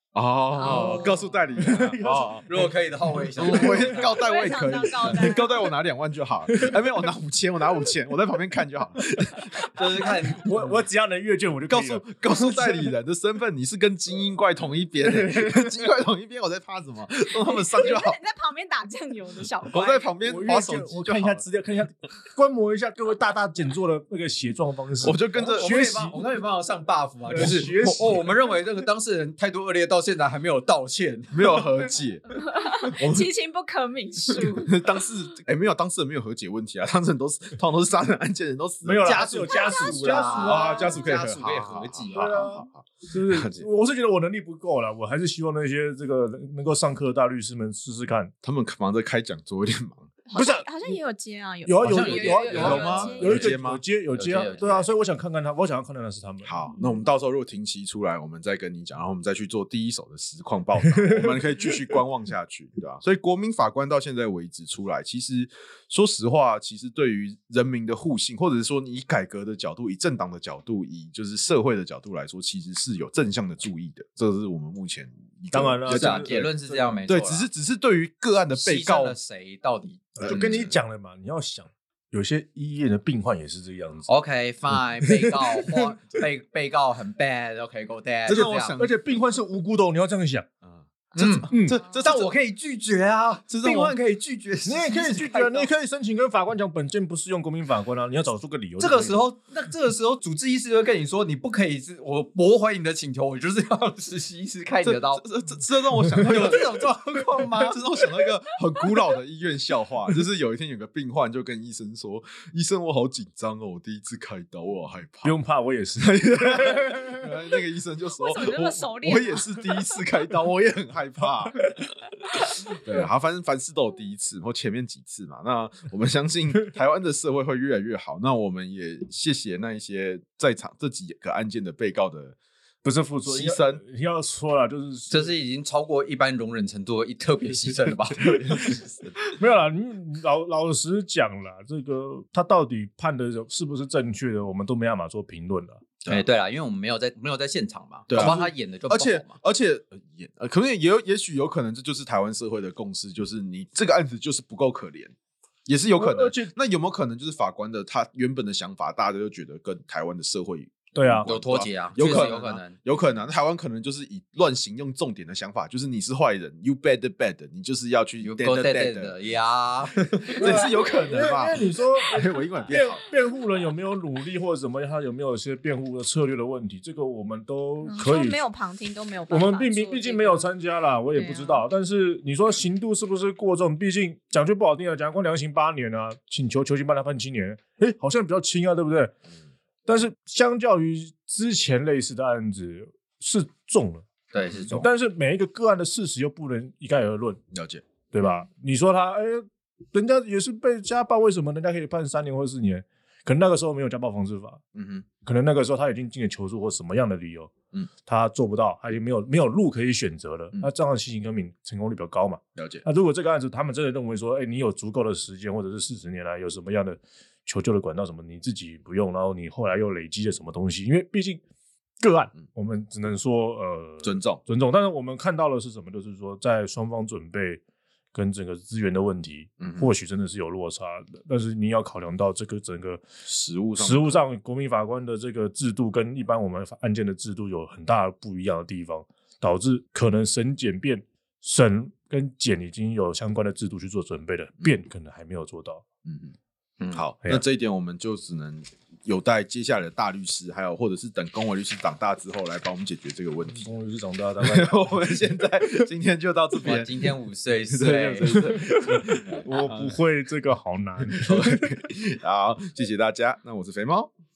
哦哦，告诉代理人 啊哦，如果可以的话，我也想。我也告代我我也也想可当以告代，告代我拿两万就好了。哎，没有，我拿五千，我拿五千，我在旁边看就好了。就是看我我只要能阅卷，我就可告以了诉告诉代理人的身份，你是跟精英怪同一边的，精英怪同一边，我在怕什么？让他们上就好。 在旁边打酱油的小我怪，在旁边我划阅手卷，机我就看一好下了。资料，看一下观摩一下各位大大简作的那个写状方式。我就跟着我学们也习帮我们也帮忙上 buff 嘛，对就是学习哦，我们认为这个当事人态度恶劣，到现在还没有道歉，没有啊和解， 其情不可泯数。当事哎、没有当事人没有和解问题啊，当事人都是通常都是杀人案件人都死了没有啦家还是有家属家啦属啊家属可以和家属可以好好和解好好对啊好好好就了解是我是觉得我能力不够了，我还是希望那些这个能够上课的大律师们试试看。他们忙着开讲座有点忙，不是好像也有接啊，有有啊好像有有啊有有有啊吗有一有个接吗有接有接有啊接，对啊，所以我想看看他，我想要看到的是他们。好，那我们到时候如果庭期出来，我们再跟你讲，然后我们再去做第一手的实况报道，我们可以继续观望下去，对吧、所以国民法官到现在为止出来，其实说实话，其实对于人民的互信，或者是说你以改革的角度、以政党的角度、以就是社会的角度来说，其实是有正向的注意的。这是我们目前一个当然了比是较啊对，结论是这样没错对，啦。只是只是对于个案的被牺牲告，了谁到底就跟你讲了嘛，你要想，有些医院的病患也是这个样哦子。 OK fine，被告或被被告很 bad，OK go dead，这就让这我样想而且病患是无辜的哦，你要这样想。嗯嗯，嗯，这这但我可以拒绝啊，这让我病患可以拒绝，你也可以拒绝，你也可以申请跟法官讲，本件不适用公民法官啊，你要找出个理由。这个时，候，那这个时候，主治医师就会跟你说，你不可以是，我驳回你的请求，我就是要实习医师开你的刀。这这这让我想到一 有个这种状况吗？这让我想到一个很古老的医院笑话，就是有一天有个病患就跟医生说：“医生，我好紧张哦，我第一次开刀，我好害怕。”不用怕，我也是。 然后那个医生就说：“为什么这么熟练啊我？我也是第一次开刀，我也很害怕。对啊，好，反正凡事都有第一次，或前面几次嘛。那我们相信台湾的社会会越来越好。那我们也谢谢那一些在场这几个案件的被告的，不是付出牺牲要要说了，就是 这是已经超过一般容忍程度的一特别牺牲了 吧？没有啦。你你老老实讲啦，这个他到底判的是不是正确的，我们都没办法做评论了。哎，对了，因为我们没有在没有在现场嘛，对啊搞不好他演的就不而好且嘛而且呃也呃，可能也有，也许有可能这就是台湾社会的共识，就是你这个案子就是不够可怜。也是有可能而且，那有没有可能就是法官的他原本的想法，大家就觉得跟台湾的社会对啊，有脱节啊，有确可实能啊、有可能。有可能啊、那台湾可能就是以乱行用重点的想法，就是你是坏人，you bad bad，你就是要去 You dead go dead dead 的呀，对这啊是有可因为能吧 因？为你说我英文辩变好，辩护人有没有努力或者怎么样，他有没有一些辩护的策略的问题，这个我们都嗯可都以没有旁听都没有我办法做们这个。啊并并毕竟没有参加啦，我也不知道。但是你说刑度是不是过重？毕竟讲句不好听的，检察官量刑八年啊，请求求刑判他判七年，诶，好像比较轻啊，对不对？但是相较于之前类似的案子是重了，对，是中。但是每一个个案的事实又不能一概而论，了解。对吧？你说他，哎，人家也是被家暴，为什么人家可以判三年或四年？可能那个时候没有家暴防治法，嗯哼，可能那个时候他已经进了求助或什么样的理由，嗯，他做不到，他已经没有没有路可以选择了。嗯那这样的刑跟命成功率比较高嘛？了解。那如果这个案子他们真的认为说，哎，你有足够的时间，或者是四十年来有什么样的求救的管道什么，你自己不用，然后你后来又累积了什么东西？因为毕竟个案嗯，我们只能说呃尊重尊重，但是我们看到的是什么？就是说在双方准备。跟整个资源的问题，嗯哼或许真的是有落差，但是你要考量到这个整个实物上，实务上，国民法官的这个制度跟一般我们法案件的制度有很大不一样的地方，导致可能审检辩审跟检已经有相关的制度去做准备了，辩可能还没有做到。嗯哼。嗯好，对啊那这一点我们就只能有待接下来的大律师，还有或者是等公委律师长大之后来帮我们解决这个问题。 公是长大 大概我们现在今天就到这哇， 边。今天五岁对岁 对，我不会这个好 难。对好，谢谢大家。那我是肥猫，